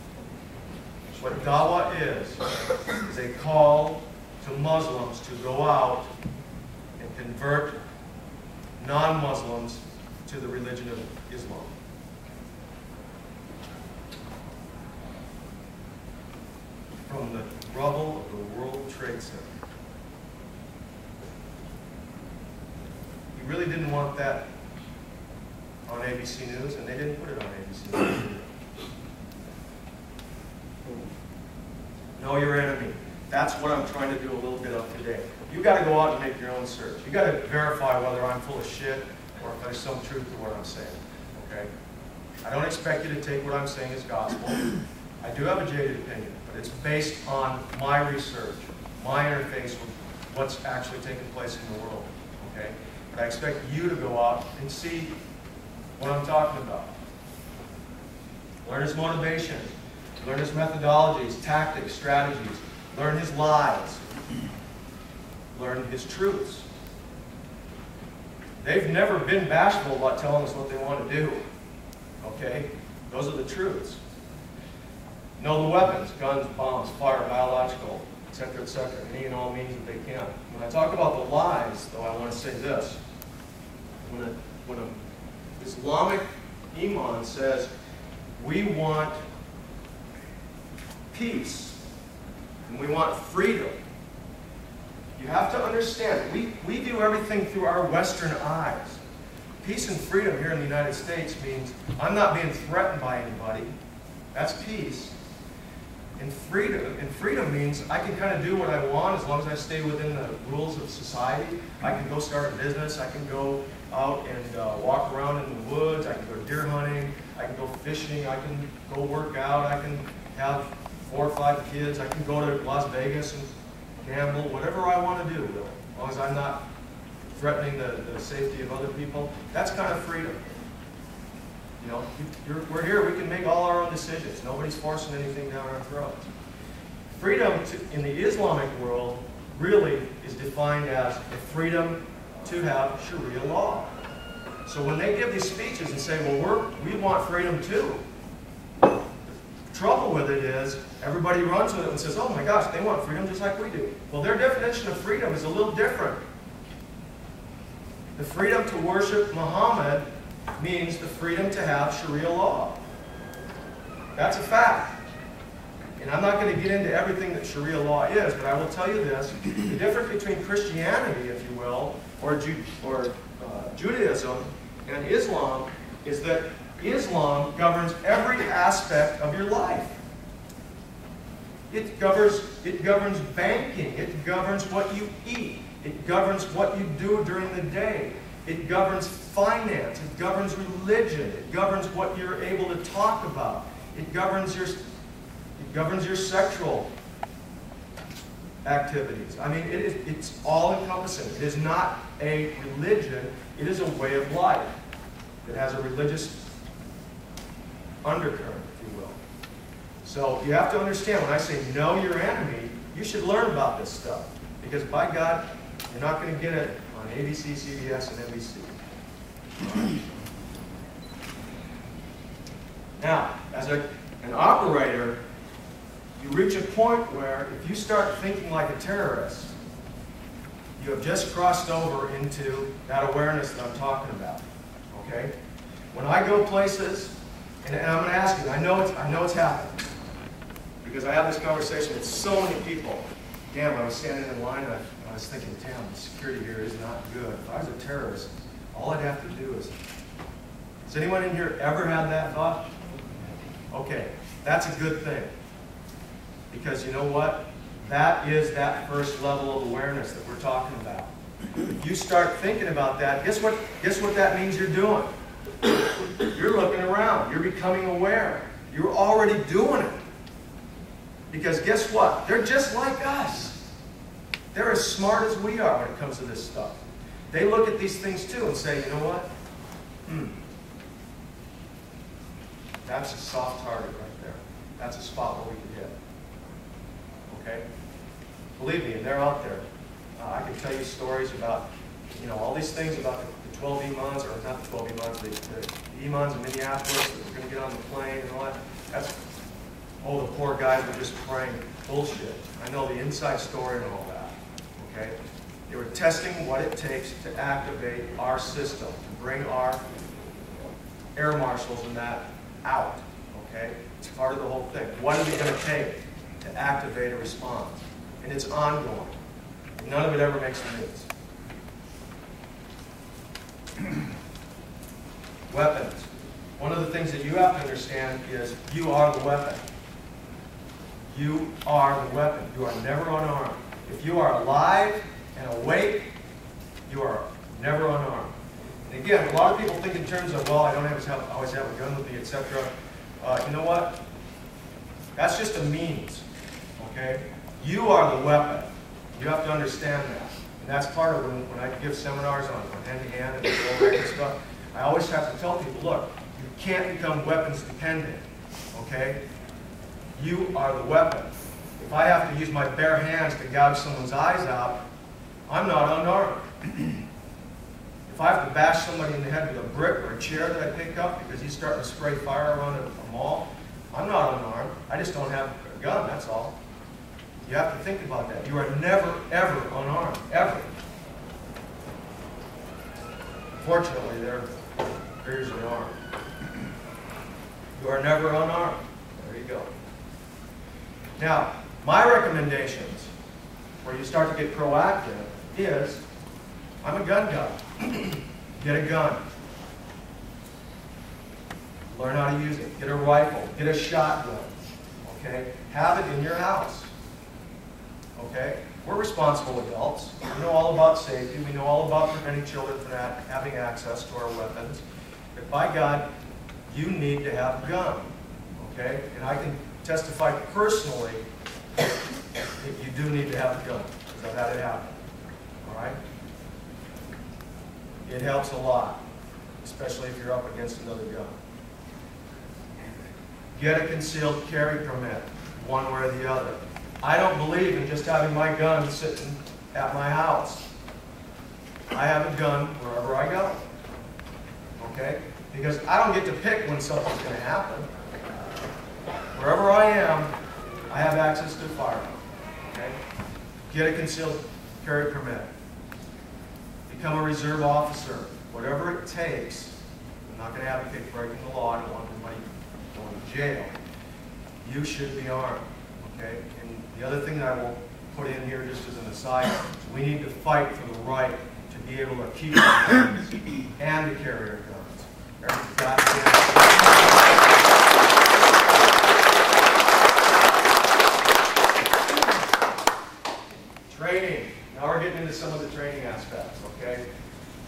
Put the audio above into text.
What Dawah is, is a call to Muslims to go out and convert non-Muslims to the religion of Islam. From the rubble of the World Trade Center. You really didn't want that on ABC News, and they didn't put it on ABC News. Know your enemy. That's what I'm trying to do a little bit of today. You got to go out and make your own search. You got to verify whether I'm full of shit or if there's some truth to what I'm saying. Okay? I don't expect you to take what I'm saying as gospel. I do have a jaded opinion, but it's based on my research, my interface with what's actually taking place in the world. Okay? But I expect you to go out and see what I'm talking about. Learn his motivation, learn his methodologies, tactics, strategies, learn his lies, learn his truths. They've never been bashful about telling us what they want to do. Okay? Those are the truths. Know the weapons, guns, bombs, fire, biological, etc., etc., any and all means that they can. When I talk about the lies, though, I want to say this. When a, when a Islamic imam says, we want peace and we want freedom, you have to understand, we, we view everything through our Western eyes. Peace and freedom here in the United States means I'm not being threatened by anybody. That's peace. And freedom, and freedom means I can kind of do what I want as long as I stay within the rules of society. I can go start a business. I can go out and uh, walk around in the woods. I can go deer hunting. I can go fishing. I can go work out. I can have four or five kids. I can go to Las Vegas and gamble. Whatever I want to do, as long as I'm not threatening the, the safety of other people. That's kind of freedom. You know, we're here, we can make all our own decisions. Nobody's forcing anything down our throats. Freedom to, in the Islamic world really is defined as the freedom to have Sharia law. So when they give these speeches and say, well, we want freedom too, the trouble with it is everybody runs with it and says, oh my gosh, they want freedom just like we do. Well, their definition of freedom is a little different. The freedom to worship Muhammad means the freedom to have Sharia law. That's a fact. And I'm not going to get into everything that Sharia law is, but I will tell you this. The difference between Christianity, if you will, or, Ju or uh, Judaism and Islam is that Islam governs every aspect of your life. It governs, it governs banking. It governs what you eat. It governs what you do during the day. It governs finance. It governs religion. It governs what you're able to talk about. It governs your, it governs your sexual activities. I mean, it is, it's all encompassing. It is not a religion, it is a way of life. It has a religious undercurrent, if you will. So you have to understand, when I say know your enemy, you should learn about this stuff. Because by God, you're not going to get it on ABC, CBS, and NBC. Now, as a, an operator, you reach a point where if you start thinking like a terrorist, you have just crossed over into that awareness that I'm talking about. Okay? When I go places, and, and I'm going to ask you, I know it's, I know it's happened, because I have this conversation with so many people. Damn, I was standing in line and I, I was thinking, damn, the security here is not good. If I was a terrorist, all I'd have to do is. Has anyone in here ever had that thought? Okay, that's a good thing. Because you know what? That is that first level of awareness that we're talking about. If you start thinking about that, guess what, guess what that means you're doing? You're looking around. You're becoming aware. You're already doing it. Because guess what? They're just like us. They're as smart as we are when it comes to this stuff. They look at these things too and say, you know what? Hmm. That's a soft target right there. That's a spot where we can hit. Okay? Believe me, they're out there. Uh, I can tell you stories about, you know, all these things about the, the 12 imams, or not the 12 imams, the, the, the imams in Minneapolis that were going to get on the plane and all that. That's, oh, the poor guys were just praying. Bullshit. I know the inside story and all that. Okay? They were testing what it takes to activate our system, to bring our air marshals and that out. Okay? It's part of the whole thing. What is it going to take to activate a response? And it's ongoing. None of it ever makes the news. Weapons. One of the things that you have to understand is you are the weapon. You are the weapon. You are never unarmed. If you are alive and awake, you are never unarmed. And again, a lot of people think in terms of, well, I don't always have, always have a gun with me, etc. Uh, you know what? That's just a means. Okay? You are the weapon. You have to understand that. And that's part of when, when I give seminars on, hand-to-hand and all that stuff. I always have to tell people, look, you can't become weapons dependent. Okay? You are the weapon. If I have to use my bare hands to gouge someone's eyes out, I'm not unarmed. if I have to bash somebody in the head with a brick or a chair that I pick up because he's starting to spray fire around a mall, I'm not unarmed. I just don't have a gun, that's all. You have to think about that. You are never, ever unarmed. Ever. Fortunately, there, there's an arm. You are never unarmed. There you go. Now, my recommendations, where you start to get proactive, is I'm a gun guy. get a gun. Learn how to use it. Get a rifle. Get a shotgun. Okay? Have it in your house. Okay? We're responsible adults. We know all about safety. We know all about preventing children from having access to our weapons. But by God, you need to have a gun. Okay? And I can testify personally that you do need to have a gun. Because I've had it happen. All right? It helps a lot, especially if you're up against another gun. Get a concealed carry permit, one way or the other. I don't believe in just having my gun sitting at my house. I have a gun wherever I go. Okay? Because I don't get to pick when something's going to happen. Wherever I am, I have access to firearm. Okay? Get a concealed carry permit. Become a reserve officer. Whatever it takes. I'm not going to advocate breaking the law. I don't want anybody going to jail. You should be armed. Okay? And the other thing that I will put in here just as an aside, we need to fight for the right to be able to keep our guns and to carry our guns. Training. Now we're getting into some of the training aspects, okay?